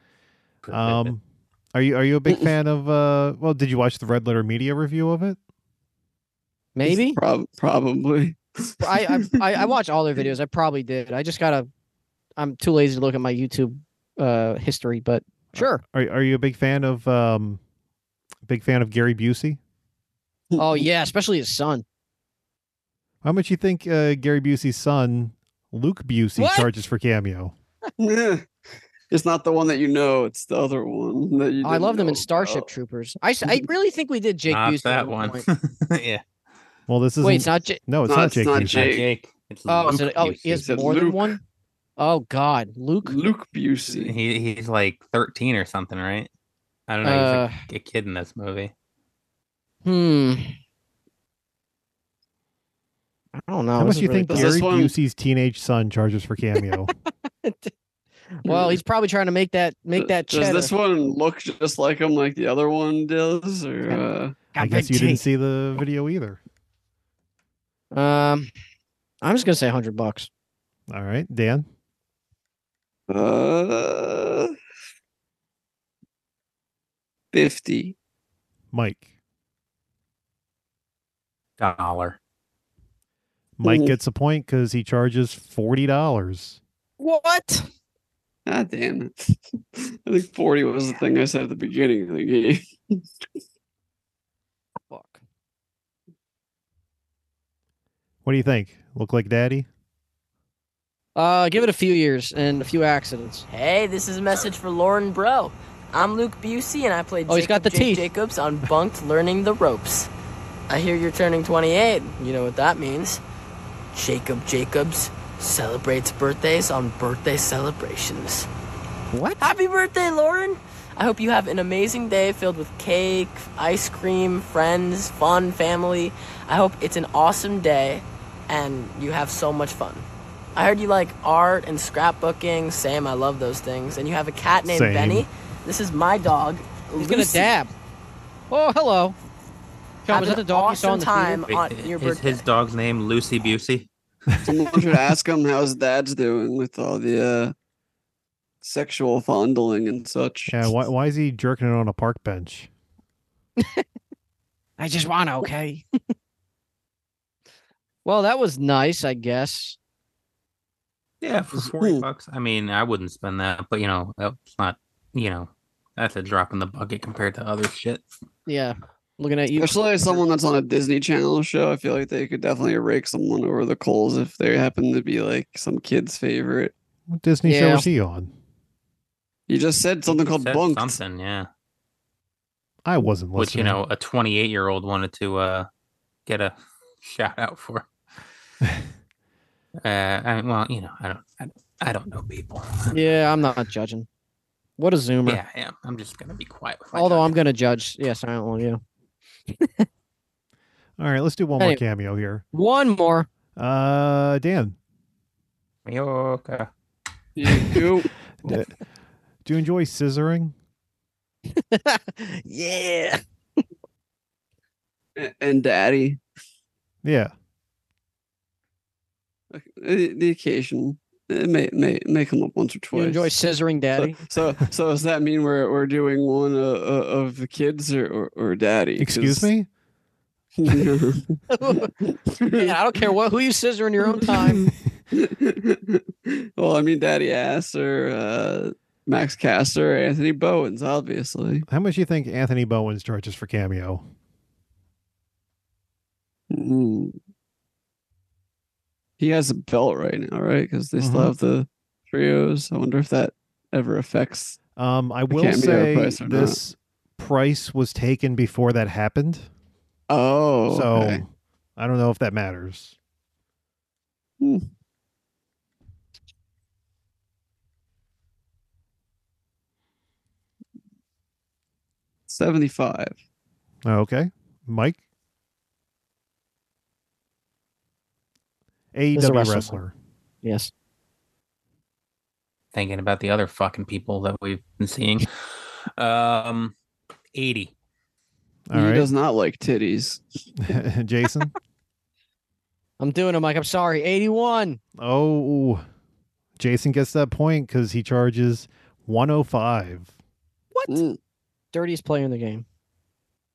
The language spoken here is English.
Um, are you are you a big fan of? Uh, well, did you watch the Red Letter Media review of it? Maybe. Prob- probably. I, I I I watch all their videos. I probably did. I just gotta. I'm too lazy to look at my YouTube uh history, but sure. Are are you a big fan of um, big fan of Gary Busey? Oh yeah, especially his son. How much you think uh, Gary Busey's son Luke Busey What? charges for cameo? Yeah. It's not the one that you know. It's the other one that you. I love them in didn't know Oh. Starship about. Troopers. I, s- I really think we did Jake Not Busey at that one one. point. yeah. Well, this is Wait, it's not Jake. No, it's No, not it's Jake. not Busey. Not Jake. Jake. It's Oh, Luke so, oh, he Busey. has said more than Luke. one. Oh God, Luke. Luke Busey. He he's like thirteen or something, right? I don't know. He's Uh, like a kid in this movie. Hmm. I don't know. How much This is do you really think tough. Does this Gary one- Busey's teenage son charges for cameo? Well, he's probably trying to make that make Th- that Uh, Does cheddar. this one look just like him, like the other one does, or uh, I guess you didn't see the video either. Um, I'm just gonna say hundred bucks. All right, Dan. uh fifty? Mike. Dollar. Mike Mhm. gets a point because he charges forty dollars. What? Ah, damn it! I think forty was the thing I said at the beginning of the game. Fuck. What do you think? Look like daddy? Uh, give it a few years and a few accidents. Hey, this is a message for Lauren Bro. I'm Luke Busey, and I played Oh, he's Jacob got the Jake teeth. Jacobs on Bunked Learning the Ropes. I hear you're turning 28. You know what that means. Jacob Jacobs celebrates birthdays on birthday celebrations. What? Happy birthday, Lauren! I hope you have an amazing day filled with cake, ice cream, friends, fun, family. I hope it's an awesome day and you have so much fun. I heard you like art and scrapbooking. Sam, I love those things. And you have a cat named Same. Benny. This is my dog. Lucy. He's gonna dab. Oh, hello. John, Have was that an the dog you awesome saw in the theater? time on your Is birthday. his dog's name Lucy Busey? Someone should ask him how his dad's doing with all the uh, sexual fondling and such. Yeah, why why is he jerking it on a park bench? I just wanna, okay. well, that was nice, I guess. Yeah, for forty bucks. I mean, I wouldn't spend that, but you know, that's not you know, that's a drop in the bucket compared to other shit. Yeah. Looking at you. Especially as someone that's on a Disney Channel show, I feel like they could definitely rake someone over the coals if they happen to be like some kid's favorite. What Disney show Yeah. was he on? You just said something called Said bunked. Something, yeah. I wasn't listening. Which you know, uh, a twenty-eight-year-old wanted to uh get a shout out for. uh, I mean, well, you know, I don't, I, I don't know people. Yeah, I'm not judging. What a zoomer. Yeah, I am. I'm just gonna be quiet with my. Although I'm gonna judge. Yes, I don't want you. All right, let's do one more Anyway. cameo here. One more. Uh, Dan, Mallorca. You do. d- do you enjoy scissoring? yeah. A- and daddy. Yeah. Uh, The occasion. It may, may may come up once or You twice. enjoy scissoring daddy? so so does that mean we're we're doing one uh, uh, of the kids or or, or daddy? Excuse me. me. yeah, I don't care what who you scissor in your own time. well, I mean, Daddy Ass or uh, Max Caster, Anthony Bowens, obviously. How much do you think Anthony Bowens charges for cameo? Mm. He has a belt right now, right? Because they still Mhm. have the trios. I wonder if that ever affects. Um, I will cameo say price or not. this price was taken before that happened, Oh, so okay. I don't know if that matters. Hmm. 75. Okay. Mike? Is a AEW wrestler. wrestler. Yes. Thinking about the other fucking people that we've been seeing. Um, 80. All he right. does not like titties. Jason? I'm doing it, Mike. I'm sorry. 81. Oh, Jason gets that point because he charges 105. What? Mm, Dirtiest player in the game.